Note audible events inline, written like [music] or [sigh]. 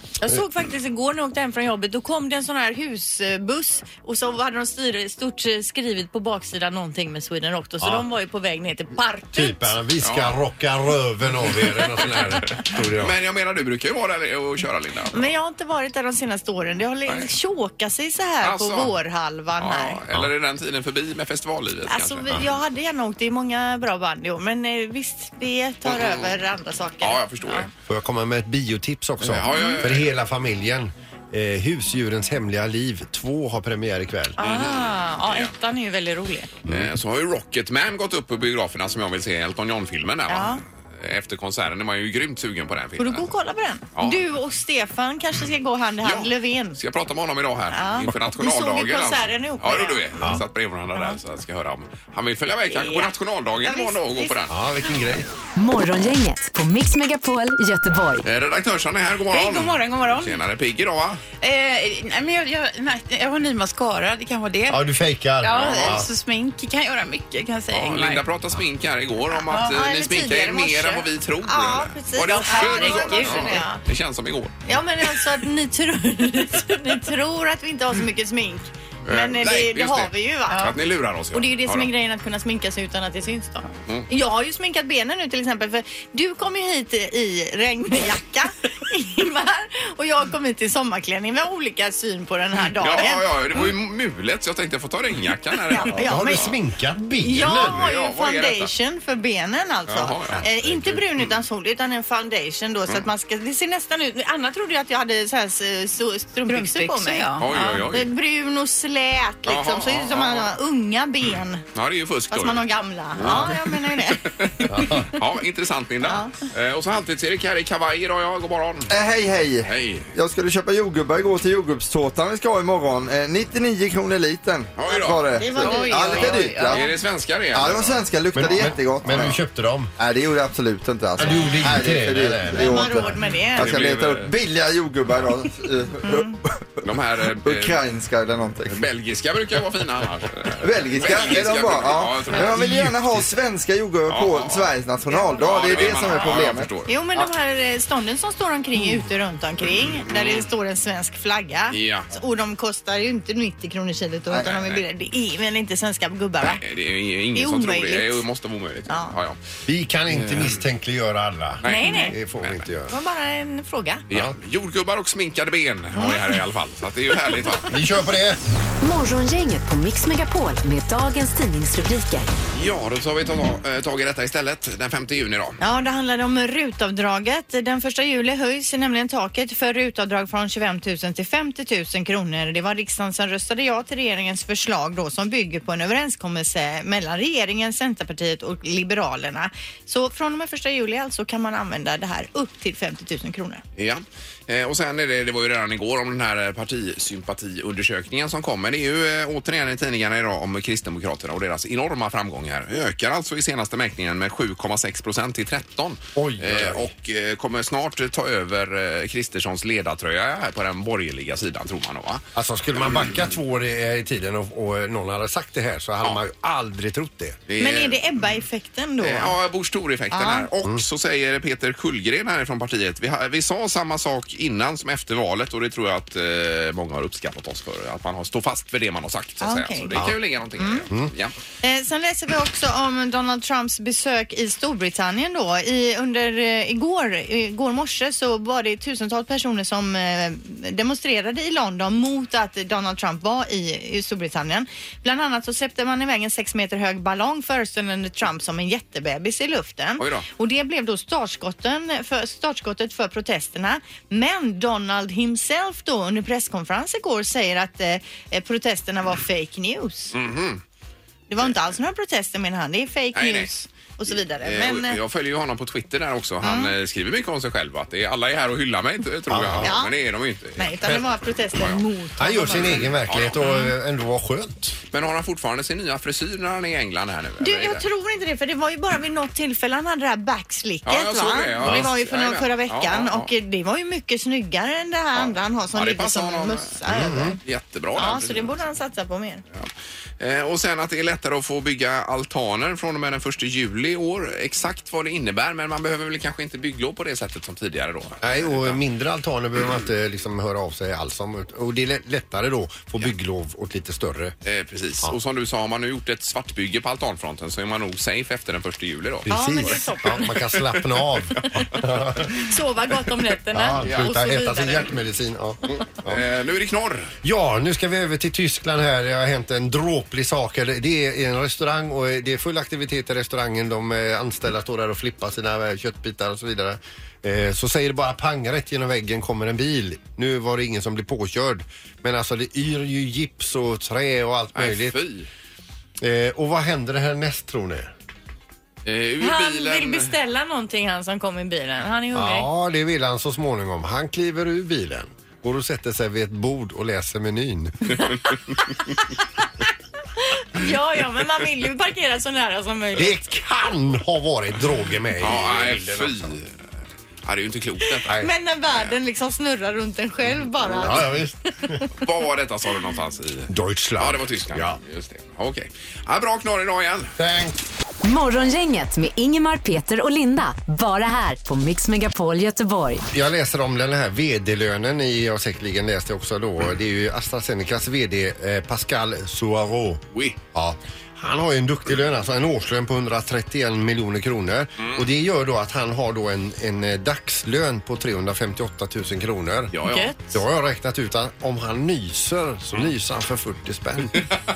Jag såg faktiskt igår när jag åkte hem från jobbet, då kom det en sån här husbuss och så hade de styr, stort eh, skrivet på baksidan någonting med Sweden Rock då, så de var ju på väg ner till partiet. Typ, eh, vi ska Ja. rocka röven av er eller något sånt här. tror jag. Men jag menar, du brukar ju vara där och köra Linda. Men jag har inte varit där de senaste åren. Det har Nej. tjåkat sig så här Alltså. på vårhalvan här. Ja, eller är den tiden förbi med festivallivet Alltså, kanske? vi, jag hade gärna åkt. Det är många bra band i år, men eh, visst, vi tar över andra saker. Ja, jag förstår det. Får jag komma med ett biotips också? Ja, ja, ja, ja. För he- Hela familjen. Eh, husdjurens hemliga liv 2 har premiär ikväll. Mm. Ah, ja, ettan är ju väldigt rolig. Eh, Så har ju Rocketman gått upp på biograferna som jag vill se, Elton John-filmen där va? Efter konserten är man ju grymt sugen på den Får du filmen. gå och kolla på den? Ja. Du och Stefan kanske ska gå hand i hand, Löfven. Ska jag prata med honom idag här Ja. inför Vi såg ju nationaldagen? konserten ihop, Ja, det ja. gjorde vi. Vi satt bredvid varandra där så jag ska höra om han vill följa med kanske på Ja. nationaldagen Ja, imorgon visst, och gå på visst. den. Ja, vilken grej. Morgongänget på Mix Megapol Göteborg. Eh, Redaktörsson är här, god morgon. Hej, god morgon, god morgon. Tjenare, pigg idag va? Eh, nej, men jag, jag, märkte- jag har ny mascara, det kan vara det. Ja, du fejkar. Ja, eh, så smink kan göra mycket kan jag säga. Ja, Ingmar. Linda pratade smink här igår om Ja, att eh, eller ni sminkar tidigare er i morse. mer än vad vi tror. Ja, eller? precis. Var det Ja, också? det var igår? igår, Ja, ja. Det känns som igår. Ja, men alltså att ni tror, [laughs] ni tror att vi inte har så mycket smink. Men eh, Eh, det, nej, det just har vi ju va? Att ni lurar oss. ja. Och det är ju det Ja, som är då. grejen att kunna sminka sig utan att det syns då. Mm. Jag har ju sminkat benen nu till exempel för du kom ju hit eh, i regnjacka [laughs] Ingmar och jag kom hit i sommarklänning. Vi har olika syn på den här dagen. Ja, ja, ja, det var ju mulet så jag tänkte jag får ta regnjackan här. Mm. Ja, Ja, ja. har men- du sminkat benen? Jag har ju Ja, en vad är detta? foundation för benen alltså. Jaha, ja. Mm. eh, inte brun utan solig utan en foundation då så att man ska, det ser nästan ut, Anna trodde ju att jag hade så här s- så, strumpbyxor på Strumpbyxor, mig. ja. Oj, oj, Det är oj. Brun och slät liksom, Jaha, så det är som ja, man har unga ben. Ja, det är ju fusk Fast då. man har gamla. Ja, jag menar [laughs] ju det. Ja, intressant Linda. Eh, och så Halvtids-Erik här i kavaj idag. Ja, god morgon. Eh, Hej hej! Hej. Jag skulle köpa jordgubbar igår till jordgubbstårtan vi ska ha imorgon. Eh, 99 kronor litern Oj då. var det. Det var Så- dyrt. Ja, Oj, lite oj, dyrt ja. Är det svenskar igen? Ja, det var svenska. Luktade jättegott. Men du köpte dem? Nej, det gjorde jag absolut inte alltså. Ja, du gjorde inte Nej, det. är för det, dyrt. nej, nej. Det Vem gjorde har jag inte. råd med det? Jag ska Det blev, leta eh, upp billiga [laughs] jordgubbar idag. Eh, De här eh, Ukrainska eller någonting. belgiska brukar ju vara fina annars. Eh, Belgiska är de bra. brukar- Ja. jag tror Men det. man vill gärna ha svenska jordgubbar Ja, på ja, ja. Sveriges nationaldag. Det är vill det man som ha. Ja, är Mm. jag problemet. förstår. Jo men de här eh, stånden som står omkring ute runt omkring där det står en svensk flagga Ja. och de kostar ju inte 90 kronor kilot utan Nej, de är nej, billigare. Det är väl inte svenska gubbar va? Nej, Det är ingen Det är som tror det. omöjligt. Det måste vara omöjligt. Ja. Ja, ja. Vi kan inte misstänkliggöra alla. Nej, nej. Det får vi inte göra. Det var bara en fråga. Ja. Jordgubbar och sminkade ben har vi här i alla fall. Så att det är ju härligt va? Vi kör på det. Morgongänget på Mix Megapol med dagens tidningsrubriker. [laughs] Ja, då tar vi ta- eh, tag i detta istället den 5 juni då. Ja, det handlar om rutavdraget. Den första juli höjs nämligen taket för rutavdrag från 25 000 till 50 000 kronor. Det var riksdagen som röstade ja till regeringens förslag då som bygger på en överenskommelse mellan regeringen, Centerpartiet och Liberalerna. Så från och med första juli alltså kan man använda det här upp till 50 000 kronor. Ja. Eh, Och sen är det, det var ju redan igår om den här eh, partisympatiundersökningen som kommer. Det är ju eh, återigen i tidningarna idag om Kristdemokraterna och deras enorma framgångar. Ökar alltså i senaste mätningen med 7,6 procent till 13. Oj, oj, oj. Eh, Och eh, kommer snart ta över eh, Kristerssons ledartröja här på den borgerliga sidan tror man då va? Alltså skulle man backa två år i, i tiden och, och eh, någon hade sagt det här så hade man ju aldrig trott det. Det Men är det Ebba-effekten då? Eh, Ja, Busch Thor-effekten Ja. Mm. här. Och så säger Peter Kullgren här från partiet. Vi, har- vi sa samma sak innan som efter valet och det tror jag att eh, många har uppskattat oss för. Att man har står fast för det man har sagt. Så, att Ah, Okej. säga. så det kan ju ligga någonting i det. Mm. Ja. Eh, sen läser vi också om Donald Trumps besök i Storbritannien då. I, under eh, igår, igår morse så var det tusentals personer som eh, demonstrerade i London mot att Donald Trump var i, i Storbritannien. Bland annat så släppte man iväg en sex meter hög ballong föreställande Trump som en jättebebis i luften. Oj då. Och det blev då startskotten för, startskottet för protesterna. Men Donald himself då under presskonferens igår säger att eh, eh, protesterna var fake news. Det var inte alls några protester menar han. Det är fake Nej, nej. news och så vidare. Eh, och Men, eh, Mm. jag följer ju honom på Twitter där också. Han eh, skriver mycket om sig själv. Att det är, alla är här och hyllar mig, t- tror jag. Ja. Men det är de ju inte. nej, utan det var protester mot Han gör honom. sin egen verklighet och eh, ändå var skönt. Men har han fortfarande sin nya frisyr när han är i England här nu? Du, eller är det- jag tror inte det, för det var ju bara vid något tillfälle han hade det här backslicket. Ja, jag såg va? det, ja. Och det var ju för någon, Jajamän. förra veckan Ja, ja, och eh, det var ju mycket snyggare än det här andra han har som Ja, det ligger passar som en honom. Mm. mössa över. Jättebra. den Ja, så frisyren. det borde han satsa på mer. Eh, Och sen att det är lättare att få bygga altaner från och med den 1 juli i år. Exakt vad det innebär, men man behöver väl kanske inte bygglov på det sättet som tidigare då. Nej, och mindre altaner behöver man inte liksom höra av sig alls om. Och det är lä- lättare då att få bygglov åt lite större. Eh, precis. Och som du sa, har man nu gjort ett svartbygge på altanfronten så är man nog safe efter den 1 juli då. Ja, men det är Precis. toppen. man kan slappna av. [laughs] Sova gott om nätterna Ja, och sluta så äta sin vidare. hjärtmedicin. Ja. Ja. Eh, nu är det knorr. Ja, nu ska vi över till Tyskland här. Det har hänt en dråp olämplig sak. Eller, det är en restaurang och eh, det är full aktivitet i restaurangen. De eh, anställda står där och flippar sina eh, köttbitar och så vidare. Eh, Så säger det bara pang, rätt genom väggen kommer en bil. Nu var det ingen som blev påkörd. Men alltså det yr ju gips och trä och allt Nej, möjligt. fy. Eh, Och vad händer härnäst tror ni? Eh, ur Han bilen. vill beställa någonting han som kom i bilen. Han är hungrig. Ja, det vill han så småningom. Han kliver ur bilen, går och sätter sig vid ett bord och läser menyn. Ja, ja, men man vill ju parkera så nära som möjligt. Det kan ha varit droger med i Ja, nej, bilden fy. också. Ja, det är ju inte klokt detta. Nej. Men när världen liksom snurrar runt en själv bara. Ja, ja, visst. Vad var detta sa du någonstans i? Deutschland. Ja, det var Tyskland. Ja. Just det. Okej. Ja, bra knorr idag igen. Thanks. Morgongänget med Ingemar, Peter och Linda. Bara här på Mix Megapol Göteborg. Jag läser om den här vd-lönen i, jag har säkerligen läst det också då. Det är ju AstraZenecas vd eh, Pascal Soaro. Oui. Ja. Han har ju en duktig lön, alltså en årslön på 131 miljoner kronor. Mm. Och det gör då att han har då en, en eh, dagslön på 358 000 kronor. Ja, ja. Gött. Då har jag räknat ut att om han nyser så nyser han för 40 spänn.